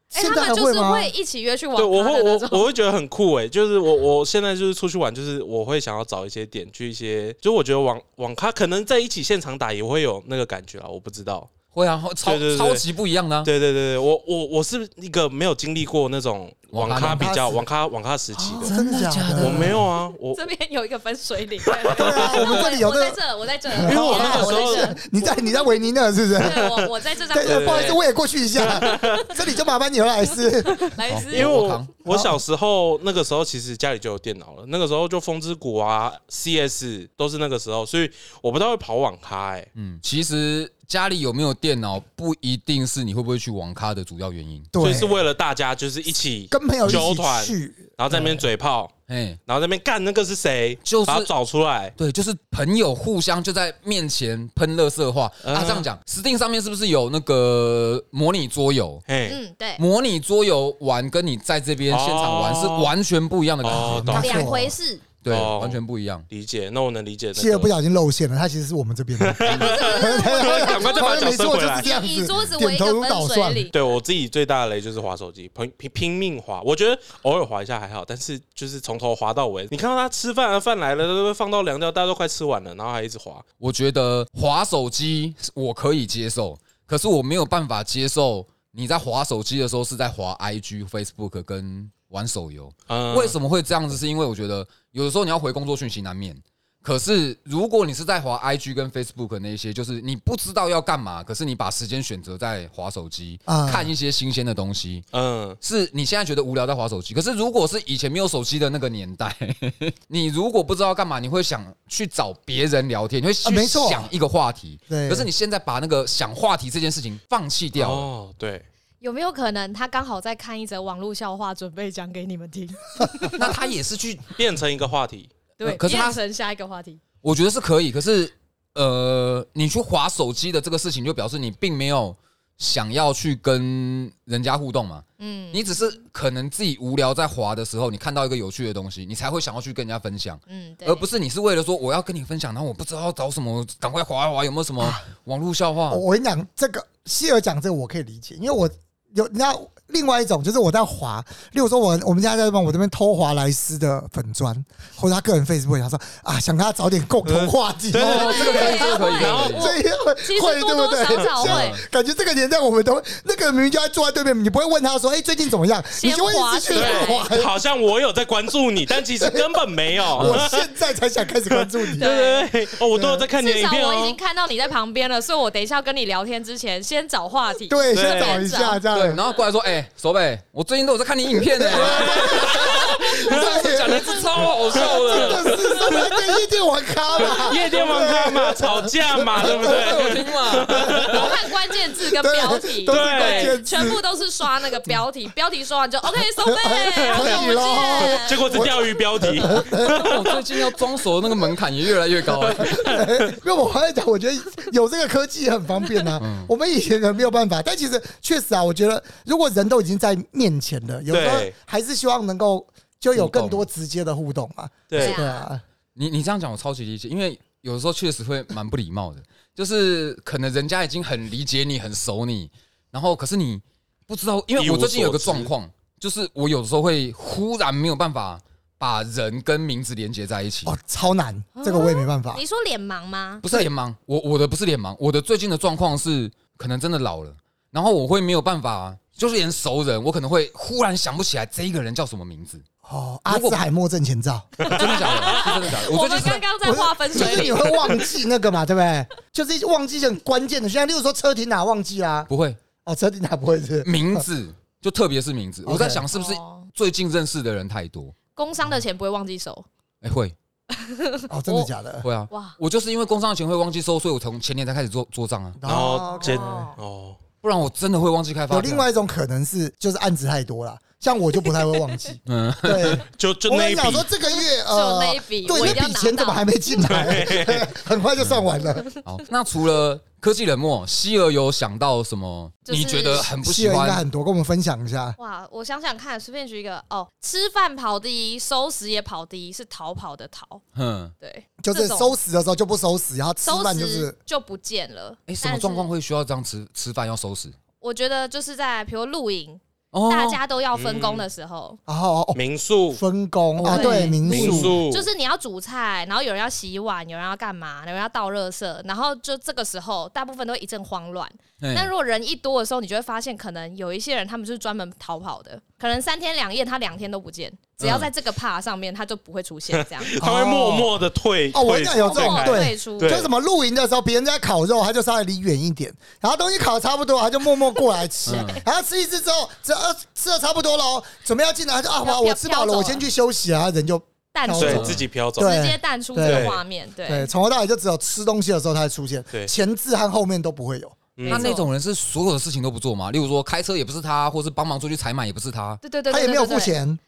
哎，现他在还们就是吗？会一起约去玩对，我会的我那种。我会觉得很酷诶、就是我我现在就是出去玩，就是我会想要找一些点去一些，就我觉得网网咖可能在一起现场打也会有那个感觉啊，我不知道。会啊，超对对对超级不一样的啊。对对对对，我我我是一个没有经历过那种网网咖咖年比代较是网咖网咖时期哦的，真的假的？我没有啊，我这边有一个分水岭，对啊，我们这里有我在那个，这，我在这，因为我那个时候我在这你在你在维尼那是不是？对，我我在这张对对对，对不好意思，我也过去一下，这里就麻烦你了，莱斯。来自好因为我我扛我小时候那个时候其实家里就有电脑了，那个时候就风之谷啊、CS 都是那个时候，所以我不太会跑网咖哎、嗯，其实家里有没有电脑，不一定是你会不会去网咖的主要原因。所对以，是为了大家就是一起，跟朋友一纠起团去，然后在那边嘴炮，哎，然后在那边干那个是谁，就是把他找出来。对，就是朋友互相就在面前喷乐色话嗯啊。这样讲，Steam 上面是不是有那个模拟桌游？嘿，嗯，对，模拟桌游玩跟你在这边现场玩哦是完全不一样的感哦觉，懂那两回事，对，哦完全不一样。理解。那我能理解、希那尔不个。小心露馅了，他其实是我们这边的。赶快再把脚没伸错，回就是来这。样子，以桌子点为一头个如捣分水蒜。岭，对我自己最大的雷就是滑手机，拼拼拼命滑。我觉得偶尔滑一下还好，但是就是从头滑到尾。你看到他吃饭啊，饭来了都放到凉掉，大家都快吃完了，然后还一直滑。我觉得滑手机我可以接受，可是我没有办法接受你在滑手机的时候是在滑 IG、Facebook 跟玩手游。嗯，为什么会这样子？是因为我觉得有的时候你要回工作讯息难免。可是如果你是在滑 IG 跟 Facebook 那一些，就是你不知道要干嘛，可是你把时间选择在滑手机，啊看一些新鲜的东西。嗯，是你现在觉得无聊在滑手机，可是如果是以前没有手机的那个年代， 你如果不知道干嘛，你会想去找别人聊天，你会去啊没错想一个话题。对可是你现在把那个想话题这件事情放弃掉了，哦，对，有没有可能他刚好在看一则网络笑话，准备讲给你们听？那他也是去变成一个话题。对，可是他变成下一个话题。我觉得是可以，可是呃，你去划手机的这个事情，就表示你并没有想要去跟人家互动嘛，嗯你只是可能自己无聊在划的时候，你看到一个有趣的东西，你才会想要去跟人家分享。嗯，对而不是你是为了说我要跟你分享，然后我不知道找什么，赶快划一划，有没有什啊么网络笑话哦我？我跟你讲，这个希尔讲这个我可以理解，因为我有那另外一种就是我在滑，例如说我我们家在帮我这边偷滑莱斯的粉砖，或者他个人 Facebook，他说啊，想跟他找点共同话题，对哦，这个可以，这个可以，然后这个可以所以会哦其实会多多对不少对？少会。感觉这个年代我们都那个明明就在坐在对面，你不会问他说：“哎、最近怎么样？”你先就会一直去滑滑。对，好像我有在关注你， 但其实根本没有。我现在才想开始关注你，对对对对，哦，我都有在看你的至影少片我已哦经。看到你在旁边了，所以我等一下要跟你聊天之前，先找话题。对，对先找一下这对，样然。后过来说，哎，手北，我最近都有在看你影 片呢，对讲的是超好笑真的，的是，真的跟夜店玩咖嘛？ 夜店网咖嘛，吵架嘛，对 不我对？听嘛，我看关键字跟标题，啊都是对关键字全部都是刷那个标题，标题刷 完就 OK，收费，然后可以咯我们 结见。果是钓鱼标题，我最近要装熟的那个门槛也越来越高了。因为我刚才讲，我觉得有这个科技很方便啊。我们以前人没有办法，但其实确实啊，我觉得如果人都已经在面前了，有时候对还是希望能够就有互动更多直接的互动嘛。对 啊对啊，你你这样讲我超级理解，因为有时候确实会蛮不礼貌的，就是可能人家已经很理解你、很熟你，然后可是你不知道，因为我最近有个状况，就是我有时候会忽然没有办法把人跟名字连接在一起。哦，超难，这个我也没办法。啊你说脸盲吗？不是脸盲，我我的不是脸盲，我的最近的状况是可能真的老了，然后我会没有办法，就是连熟人，我可能会忽然想不起来这一个人叫什么名字，哦，阿如果兹海默症前 兆。真的假的？是真的假的？我我最们近刚是刚在划分就水是你岭，会忘记那个嘛，对不对？就是忘记一些很关键的，像例如说车停哪忘记啦、不会哦，车停哪不会是名字，就特别是名字，我在 OK 想是不是哦最近认识的人太多？工商的钱不会忘记收。哎、会哦，真的假的？会啊，哇，我就是因为工商的钱会忘记收，所以我从前年才开始做做账啊，然后哦接哦哦，不然我真的会忘记开发有票。另外一种可能是，就是案子太多了，像我就不太会忘 记。嗯，对，就就我那跟一你笔讲说这个月 就呃那一，笔，我对，一定那要笔拿钱怎么到。还没进 来？很快就算完了。好，那除了科技冷漠，希儿有想到什么？就是你觉得很不喜戏人应该欢？很多，跟我们分享一下。哇，我想想看，随便举一个哦，吃饭跑第一，收拾也跑第一，是逃跑的逃，嗯，对，就是这种收拾的时候就不收拾，然后吃收饭就是拾就不见了。哎、什么但是状况会需要这样吃吃饭要收拾？我觉得就是在比如露营，哦大家都要分工的时候，然后哦民宿分工啊，对，哦对民民宿宿就是你要煮菜，然后有人要洗碗，有人要干嘛，有人要倒垃圾，然后就这个时候大部分都一阵慌乱。哎但如果人一多的时候，你就会发现，可能有一些人他们就是专门逃跑的，可能三天两夜他两天都不见，嗯只要在这个帕上面他就不会出现这样。 他会默默的退。哦我跟你讲有这默种默退对退出，对就是什么露营的时候，别人在烤肉，他就稍微离远一点，然后东西烤的差不多，他就默默过来吃，嗯然后吃一次之后，这呃吃的差不多了哦，准备要进来，他就啊，飘我我吃饱飘了，走我了先去休息啊，人就淡出，对啊嗯自己飘走。对直接淡出这对个画面。对对，，从头到尾就只有吃东西的时候他才出现，对前置和后面都不会有。嗯那那种人是所有的事情都不做吗？例如说开车也不是他，或是帮忙出去采买也不是他，对对对，他对也没有对付对钱，